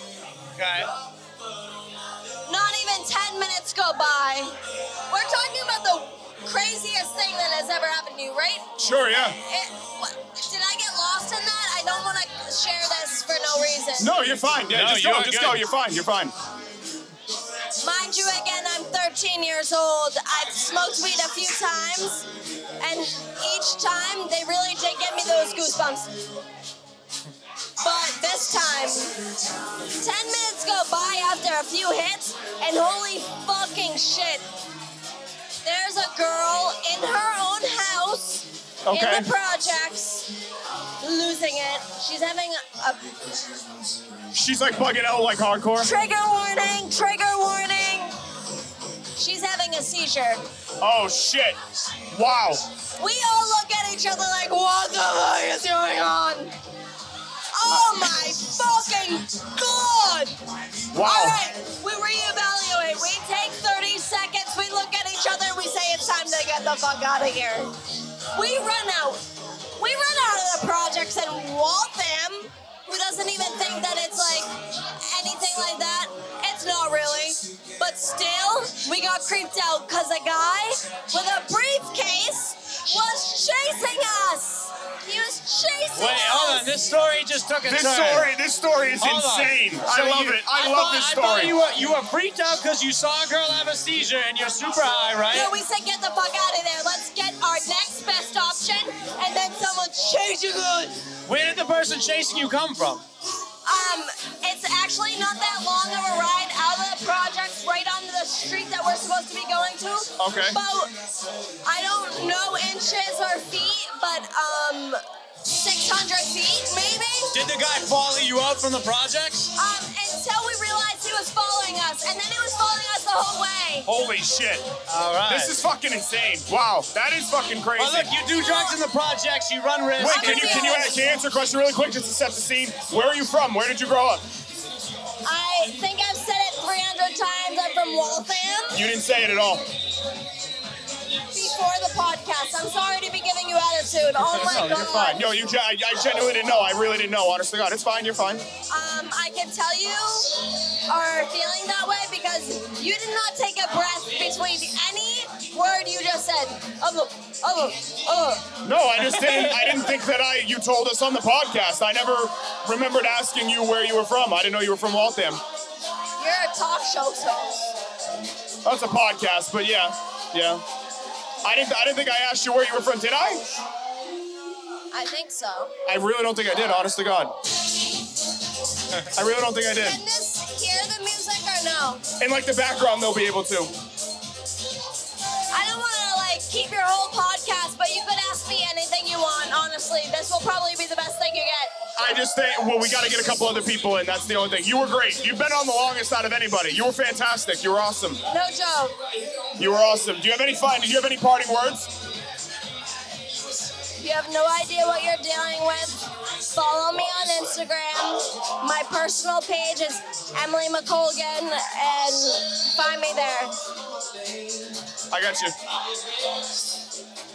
Okay. Not even 10 minutes go by. We're talking about the craziest thing that has ever happened to you, right? Sure, yeah. It, what, did I get lost in that? I don't wanna share this for no reason. No, you're fine. Yeah, No, just you go, are just good. go. You're fine. You're fine. Mind you, again, I'm 13 years old. I've smoked weed a few times, and each time they really did get me those goosebumps. But this time, 10 minutes go by after a few hits, and holy fucking shit. There's a girl in her own house Okay. in the projects losing it. She's having a She's like bugging out like hardcore. trigger warning, trigger warning. She's having a seizure. Oh shit. Wow. We all look at each other like, what the fuck is going on? Oh my fucking god! All Wow. right, we reevaluate. We take 30 seconds, we look at each other, we say it's time to get the fuck out of here. We run out. We run out of the projects and Waltham, who doesn't even think that it's like anything like that, it's not really. But still, we got creeped out because a guy with a briefcase was chasing us. He was chasing Wait, us. hold on. This story just took a This turn. story, this story is Hold on. insane. So I love you- it. I, thought- love this I thought story. you were, you were freaked out because you saw a girl have a seizure and you're super high, right? No, we said get the fuck out of there. Let's get our next best option, and then someone's chasing us. Where did the person chasing you come from? Um, it's actually not that long of a ride out of the projects, right onto the street that we're supposed to be going to. Okay. But I don't know inches or feet, but um, 600 feet maybe. Did the guy follow you out from the projects? Um, until we realized he was following us, and then he was following us the whole way. Holy shit. All right. This is fucking insane. Wow. That is fucking crazy. Oh, look, you do drugs in the projects, you run risks. Wait, can you can you, can you answer a question really quick just to set the scene? Where are you from? Where did you grow up? I think I've said it 300 times. I'm from Waltham. You didn't say it at all. before the podcast. I'm sorry to be giving you attitude. Oh my You're fine. god. No, you. gen- I, I genuinely didn't know. I really didn't know. Honestly, God, it's fine. You're fine. Um, I can tell you are feeling that way because you did not take a breath between any word you just said. Oh, oh, oh. No, I just didn't. I didn't think that I. You told us on the podcast. I never remembered asking you where you were from. I didn't know you were from Waltham. You're a talk show host. That's a podcast, but yeah, yeah. I didn't. I didn't think I asked you where you were from. Did I? I think so. I really don't think I did. Honest to God. I really don't think I did. Can this hear the music or no? In like the background, they'll be able to. I don't want to like keep your whole podcast, but you could ask me anything you want. Honestly, this will probably be the best thing you get. I just think, well, we got to get a couple other people in. That's the only thing. You were great. You've been on the longest out of anybody. You were fantastic. You were awesome. No joke. You were awesome. Do you have any fun? Did you have any parting words? You have no idea what you're dealing with. Follow me on Instagram. My personal page is Emily McColgan, and find me there. I got you.